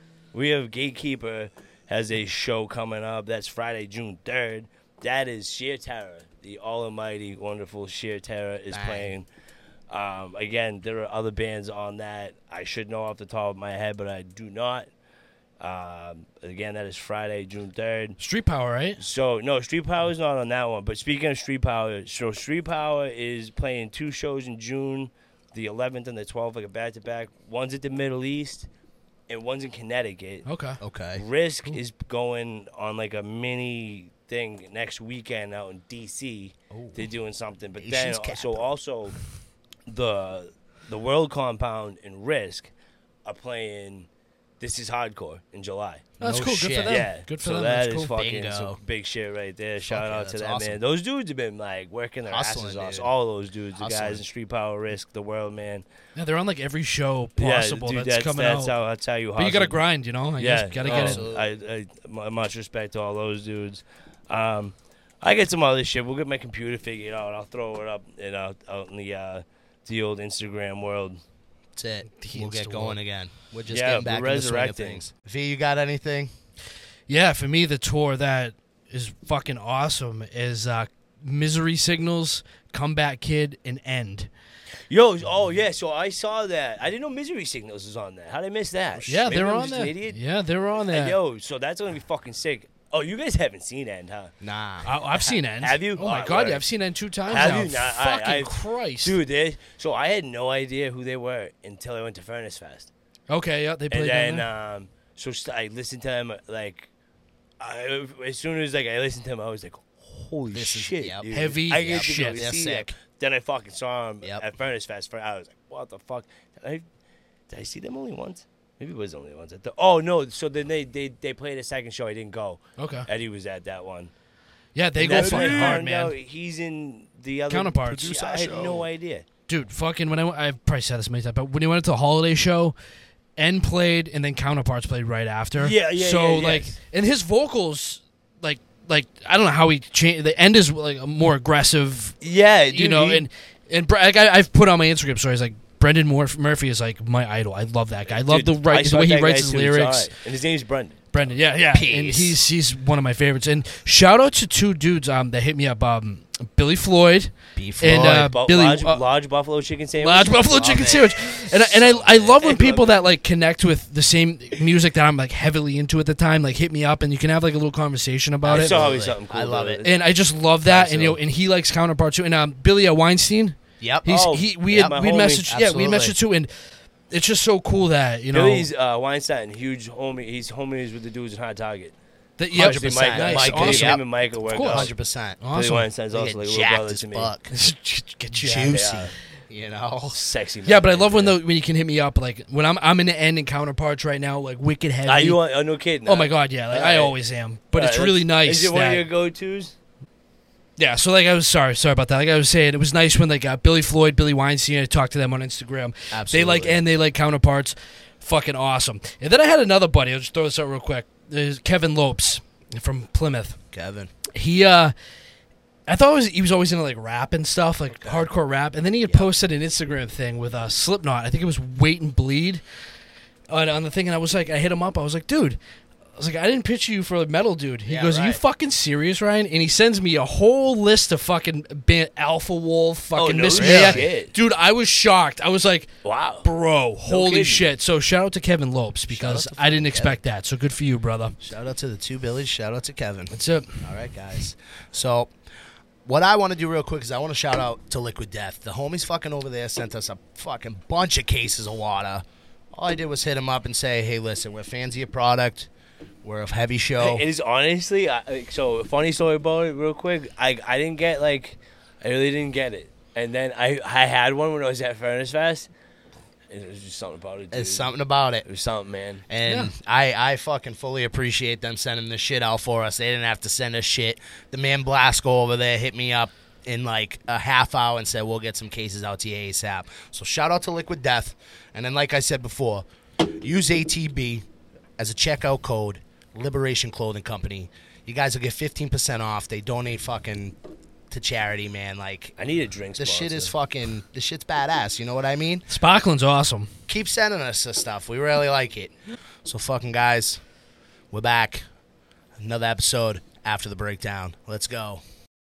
we have Gatekeeper has a show coming up. That's Friday, June third. That is Sheer Terror. The almighty, wonderful Sheer Terror is Bang. playing. Um, again, there are other bands on that. I should know off the top of my head, but I do not. Um, again, that is Friday, June third. Street Power, right? So no, Street Power is not on that one. But speaking of Street Power, so Street Power is playing two shows in June, the 11th and the 12th, like a back to back. One's at the Middle East, and one's in Connecticut. Okay. Okay. Risk is going on like a mini thing next weekend out in DC. They're doing something, but Nation's then capital. so also the the World Compound and Risk are playing. This is hardcore in July. That's No cool. Good for shit. them. Yeah, Good for so them. that That's is cool. fucking Bingo. some big shit right there. Shout yeah, out to that's that awesome. man. Those dudes have been like working their Hustling, asses off. dude. All those dudes, the Hustling. guys in Street Power, Risk, the World, man. Yeah, they're on like every show yeah, possible dude, that's, that's, coming that's out. how I tell you. but you hustle. gotta grind, you know. Like, yeah, Yeah, you gotta no, get it. absolutely. I, I mu- much respect to all those dudes. Um, I get some other shit. We'll get my computer figured out. I'll throw it up and out, out in the uh, the old Instagram world. That's it. The We'll get Insta going world. again. We're just Yeah, getting back we're into the swing of resurrecting. things. V, you got anything? Yeah, for me, the tour that is fucking awesome is uh, Misery Signals, Comeback Kid, and End. Yo, oh yeah. So I saw that. I didn't know Misery Signals was on that. How would I miss that? Yeah, Maybe they're I'm on just there. An idiot. Yeah, they're on And there. yo, so that's gonna be fucking sick. Oh, you guys haven't seen End, huh? Nah. I, I've seen End. Have you? Oh my Oh, god, word. yeah, I've seen End two times Have now. you not? I- Fucking I've- Christ, Dude, they, so I had no idea who they were until I went to Furnace Fest. Okay, yeah, they played and then down there. um, so st- I listened to him like I, as soon as like I listened to him, I was like, "Holy This is- shit, yep. dude. Heavy I didn't think I shit. would They're see that. sick. Then I fucking saw him Yep. at Furnace Fest. For I was like, "What the fuck? Did I, did I see them only once? Maybe it was only once." I thought, oh no! So then they they they played a second show. I didn't go. Okay. Eddie was at that one. yeah, they And go that's when I fucking hard, found man. out He's in the other Counterparts. Producer. I had no idea. dude, fucking when I went, I've probably said this many times, but when he went to the holiday show, N played and then Counterparts played right after. Yeah, yeah, So yeah, yeah. like, and his vocals, like, like I don't know how he changed. The end is like a more aggressive, Yeah, dude, you know, he- and and Bre- like, I, I've put on my Instagram stories like Brendan Mor- Murphy is like my idol. I love that guy. I love dude, the I right the saw way he that guy writes his too. He's all lyrics. Uh, right. And his name's Brendan. Brendan, yeah, yeah, and Peace. he's he's one of my favorites. And shout out to two dudes um that hit me up, um Billy Floyd, B and uh, Bu- Billy Lodge, uh, Lodge Buffalo Chicken Sandwich. Lodge Buffalo Love Chicken it. Sandwich. And I, and I, I love when Hey, people love that like connect with the same music that I'm like heavily into at the time, like hit me up and you can have like a little conversation about I it. saw how he's Absolutely. something cool. I love though. it. and I just love that. And you know, Absolutely. and he likes counterpart too. And um, Billy uh, Weinstein, Yep. he's Oh, he we yeah, had, my we homie. messaged yeah we Absolutely. messaged too, and it's just so cool that you know Billy's uh, Weinstein, huge homie. He's homies with the dudes in Hot Target. that yeah 100%. Mike, nice Mike, awesome. Him and Mike work course. out. hundred percent. Billy awesome. Weinstein's also like a little Jacked brother as to me. fuck. Get you out. Juicy. Yeah. You know. Sexy. Man, Yeah, but I love when Yeah. though when you can hit me up like when I'm I'm in the end and counterparts right now like wicked heavy. Are you on? Oh, no kidding. oh my god, yeah, like, I Alright. always am. But it's really nice. Is it one that- of your go-tos? Yeah, so like I was sorry, sorry about that. Like I was saying, it was nice when like uh, Billy Floyd, Billy Weinstein. I talked to them on Instagram. They like Absolutely. and they like counterparts. Fucking awesome. And then I had another buddy. I'll just throw this out real quick. There's Kevin Lopes from Plymouth. Kevin. He uh, I thought it was, he was always into like rap and stuff, like hardcore rap. And then he had posted an Instagram thing with uh, Slipknot. I think it was Wait and Bleed on, on the thing. And I was like, I hit him up. I was like, dude. I was like, I didn't picture you for a metal dude. He Yeah, goes, Are you right. fucking serious, Ryan? And he sends me a whole list of fucking band, Alpha Wolf, fucking no Miss really? Mia. Shit. Dude, I was shocked. I was like, Wow. Bro, holy kidding. shit. So shout out to Kevin Lopes because out to I didn't fucking expect that. So good for you, brother. Shout out to the two Billies. Shout out to Kevin. That's it. All right, guys. So, what I want to do real quick is I want to shout out to Liquid Death. The homies fucking over there sent us a fucking bunch of cases of water. All I did was hit them up and say, hey, listen, we're fans of your product. We're a heavy show. It is honestly I, like, so funny story about it real quick. I I didn't get like I really didn't get it, and then I I had one when I was at Furnace Fest, and it was just something about it. Dude. There's something about It it. was something, man. And I, I fucking fully appreciate them sending the shit out for us. They didn't have to send us shit. The man Blasco over there hit me up in like a half hour and said, we'll get some cases out to you ASAP. So shout out to Liquid Death. And then, like I said before, use ATB as a checkout code, Liberation Clothing Company. You guys will get 15% off. They donate fucking to charity, man. Like, I need a drink. this shit is sponsor. fucking, this shit's badass. You know what I mean? Sparkling's awesome. keep sending us this stuff. We really like it. So fucking guys, we're back. Another episode after the breakdown. Let's go.